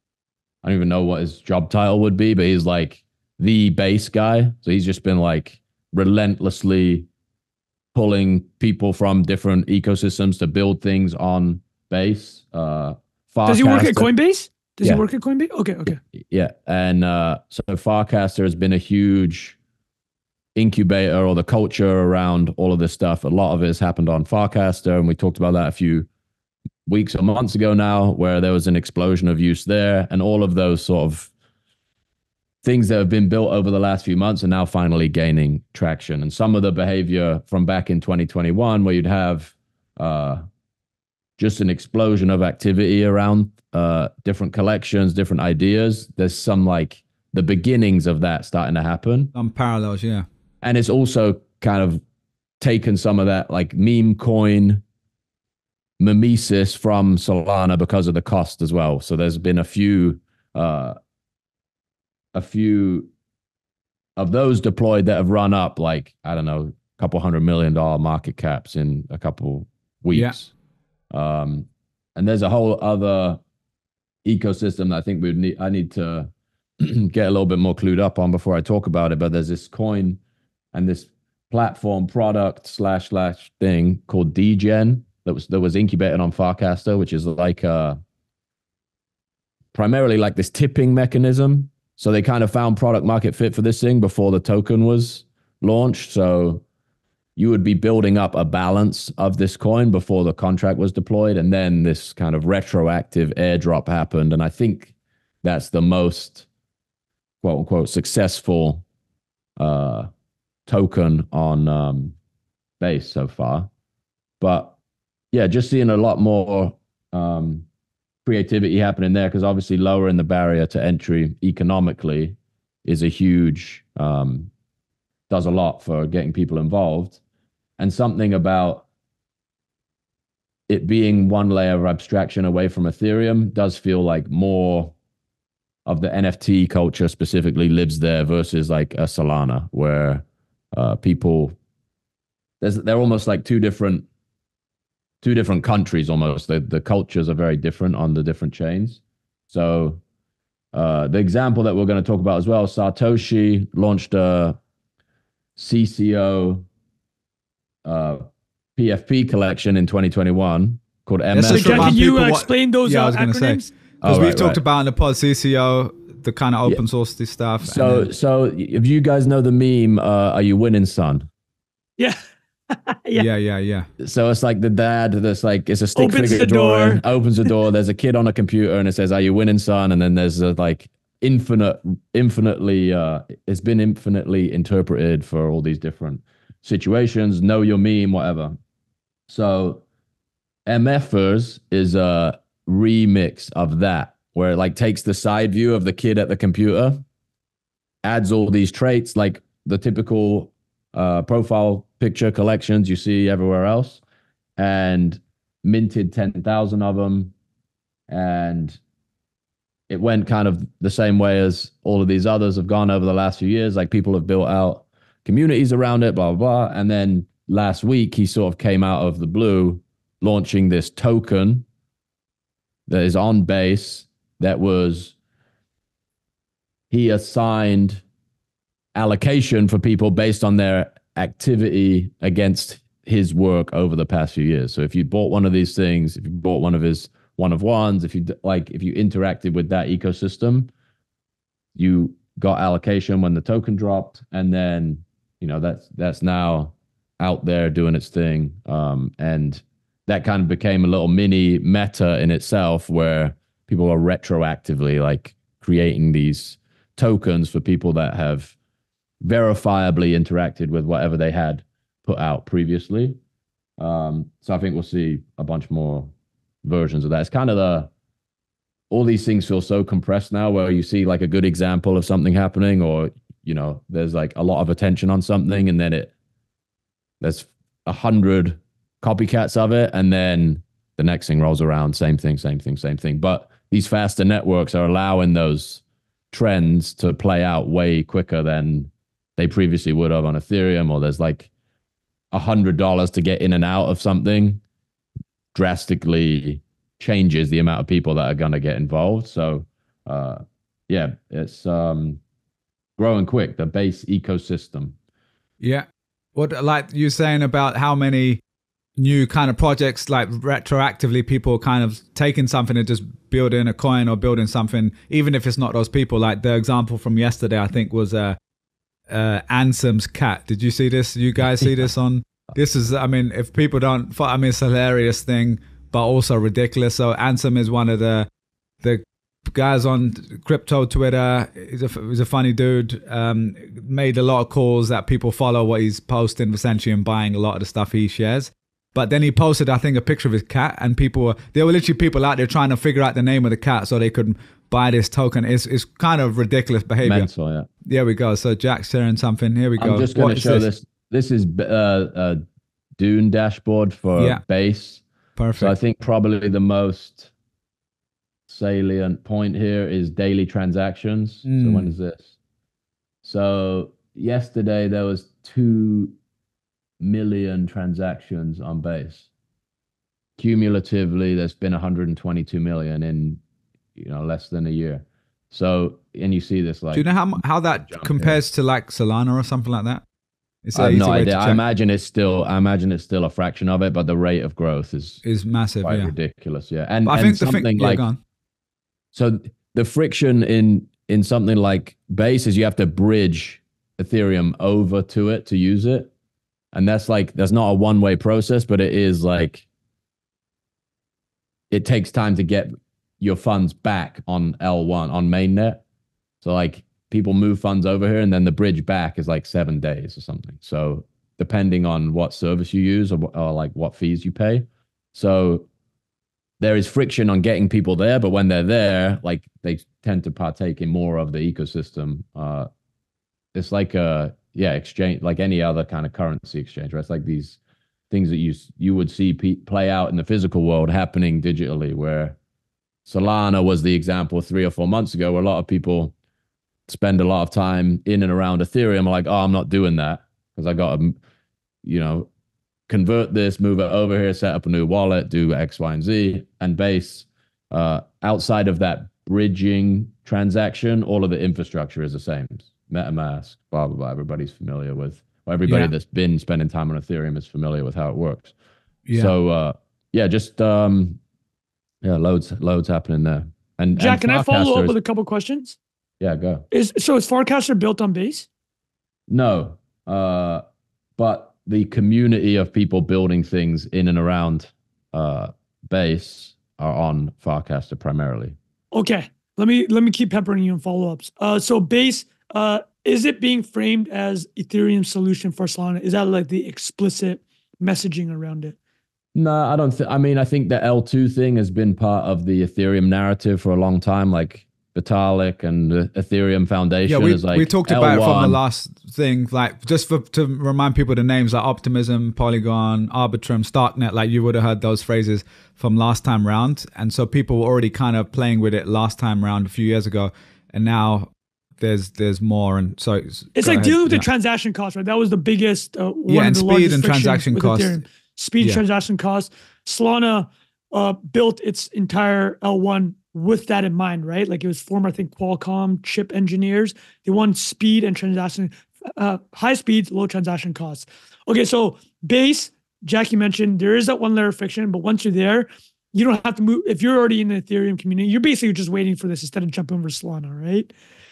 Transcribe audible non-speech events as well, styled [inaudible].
I don't even know what his job title would be, but he's like the base guy. So he's just been like relentlessly pulling people from different ecosystems to build things on base. Uh, Does he work at Coinbase? Does Yeah. he work at Coinbase? Okay, okay. Yeah, and uh, so Farcaster has been a huge incubator or the culture around all of this stuff. A lot of it has happened on Farcaster, and we talked about that a few weeks or months ago now, where there was an explosion of use there, and all of those sort of things that have been built over the last few months are now finally gaining traction. And some of the behavior from back in 2021, where you'd have uh, just an explosion of activity around uh, different collections, different ideas. There's some like the beginnings of that starting to happen. Some parallels, yeah. And it's also kind of taken some of that like meme coin mimesis from Solana because of the cost as well. So there's been a few uh a few of those deployed that have run up like, I don't know, a couple hundred million dollar market caps in a couple weeks. Um and there's a whole other ecosystem that I think we'd need I need to [clears throat] get a little bit more clued up on before I talk about it. But there's this coin and this platform product slash slash thing called Degen that was that was incubated on Farcaster, which is like uh primarily like this tipping mechanism. So they kind of found product market fit for this thing before the token was launched. So you would be building up a balance of this coin before the contract was deployed, and then this kind of retroactive airdrop happened. And I think that's the most quote unquote successful uh, token on um, base so far. But yeah, just seeing a lot more um, creativity happening there because obviously lowering the barrier to entry economically is a huge um, does a lot for getting people involved. And something about it being one layer of abstraction away from ethereum does feel like more of the nft culture specifically lives there versus like a solana where uh, people they're almost like two different two different countries almost. The, the cultures are very different on the different chains. So uh, the example that we're going to talk about as well Sartoshi launched a cco uh, pfp collection in 2021 called Let's ms So Jack, can you uh, explain those Yeah, I uh, was gonna say. acronyms? Because Oh, we've right, talked right. about in the pod CCO, the kind of open source stuff. and so then- so if you guys know the meme uh, are you winning son Yeah. [laughs] yeah. yeah, yeah, yeah. so it's like the dad that's like it's a stick Opens figure the door. drawing, opens the door there's a kid on a computer and it says are you winning son and then there's a like infinite infinitely uh it's been infinitely interpreted for all these different situations know your meme whatever. So mfers is a remix of that where it like takes the side view of the kid at the computer adds all these traits like the typical uh, profile picture collections you see everywhere else and minted 10,000 of them and it went kind of the same way as all of these others have gone over the last few years like people have built out communities around it blah blah blah and then last week he sort of came out of the blue launching this token that is on base that was he assigned allocation for people based on their activity against his work over the past few years. So if you bought one of these things, if you bought one of his one of ones, if you like, if you interacted with that ecosystem, you got allocation when the token dropped, and then you know that's that's now out there doing its thing, um, and that kind of became a little mini meta in itself, where people are retroactively like creating these tokens for people that have verifiably interacted with whatever they had put out previously. Um, so I think we'll see a bunch more versions of that. It's kind of the all these things feel so compressed now where you see like a good example of something happening or you know there's like a lot of attention on something and then it there's a hundred copycats of it and then the next thing rolls around same thing same thing same thing but these faster networks are allowing those trends to play out way quicker than they previously would have on ethereum or there's like a hundred dollars to get in and out of something drastically changes the amount of people that are going to get involved. So uh yeah it's um growing quick the base ecosystem. Yeah. What like you're saying about how many new kind of projects like retroactively people kind of taking something and just building a coin or building something even if it's not those people. Like the example from yesterday i think was uh uh ansem's cat. Did you see this? You guys see [laughs] this on this is i mean if people don't i mean it's a hilarious thing but also ridiculous so ansem is one of the the guys on crypto Twitter. He's a, he's a funny dude. Um, made a lot of calls that people follow what he's posting essentially and buying a lot of the stuff he shares. But then he posted, I think, a picture of his cat, and people were there were literally people out there trying to figure out the name of the cat so they could buy this token. It's it's kind of ridiculous behavior. Mental, yeah. There we go. So Jack's sharing something. Here we go. I'm just going to show this? this? This is uh, a Dune dashboard for yeah. base. Perfect. So I think probably the most salient point here is daily transactions. Mm. So when hmm. this? So yesterday there was two million transactions on base. Cumulatively, there's been 122 million in you know less than a year. So and you see this like. Do you know how how that compares to like Solana or something like that? It's I have no idea. I imagine it's still. I imagine it's still a fraction of it, but the rate of growth is is massive. Yeah. ridiculous. Yeah, and, I and think something thing, like yeah, so the friction in in something like Base is you have to bridge Ethereum over to it to use it, and that's like that's not a one way process, but it is like it takes time to get your funds back on L1 on mainnet. So like people move funds over here, and then the bridge back is like seven days or something. So depending on what service you use or, or like what fees you pay. So there is friction on getting people there, but when they're there, like they tend to partake in more of the ecosystem. Uh, it's like a yeah exchange, like any other kind of currency exchange, right? It's like these things that you you would see pe- play out in the physical world happening digitally, where Solana was the example three or four months ago, where a lot of people spend a lot of time in and around Ethereum, like, oh, I'm not doing that because I got to, you know, convert this, move it over here, set up a new wallet, do X, Y, and Z, and base. Uh, outside of that bridging transaction, all of the infrastructure is the same. MetaMask, blah blah blah. Everybody's familiar with. Well, everybody yeah. that's been spending time on Ethereum is familiar with how it works. Yeah. So uh, yeah, just um, yeah, loads loads happening there. And Jack, and can I follow up with a couple questions? Yeah, go. Is so is Farcaster built on base? No, uh, but the community of people building things in and around uh, base are on Farcaster primarily. Okay, let me let me keep peppering you in follow ups. Uh, so base, uh, is it being framed as Ethereum solution for Solana? Is that like the explicit messaging around it? No, I don't think. I mean, I think the L two thing has been part of the Ethereum narrative for a long time. Like Vitalik and the Ethereum Foundation. Yeah, we, like we talked L1. about it from the last thing. Like just for to remind people the names like Optimism, Polygon, Arbitrum, Starknet. Like you would have heard those phrases from last time round, and so people were already kind of playing with it last time round a few years ago, and now there's there's more. And so it's, it's like ahead. dealing with yeah. the transaction cost, right? That was the biggest. Uh, yeah, and speed and transaction cost. Speed yeah. transaction cost. Solana uh, built its entire L1 with that in mind, right? Like it was former, I think, Qualcomm chip engineers. They want speed and transaction, uh, high speeds, low transaction costs. Okay, so base, Jackie mentioned there is that one layer of friction, but once you're there, you don't have to move. If you're already in the Ethereum community, you're basically just waiting for this instead of jumping over Solana, right?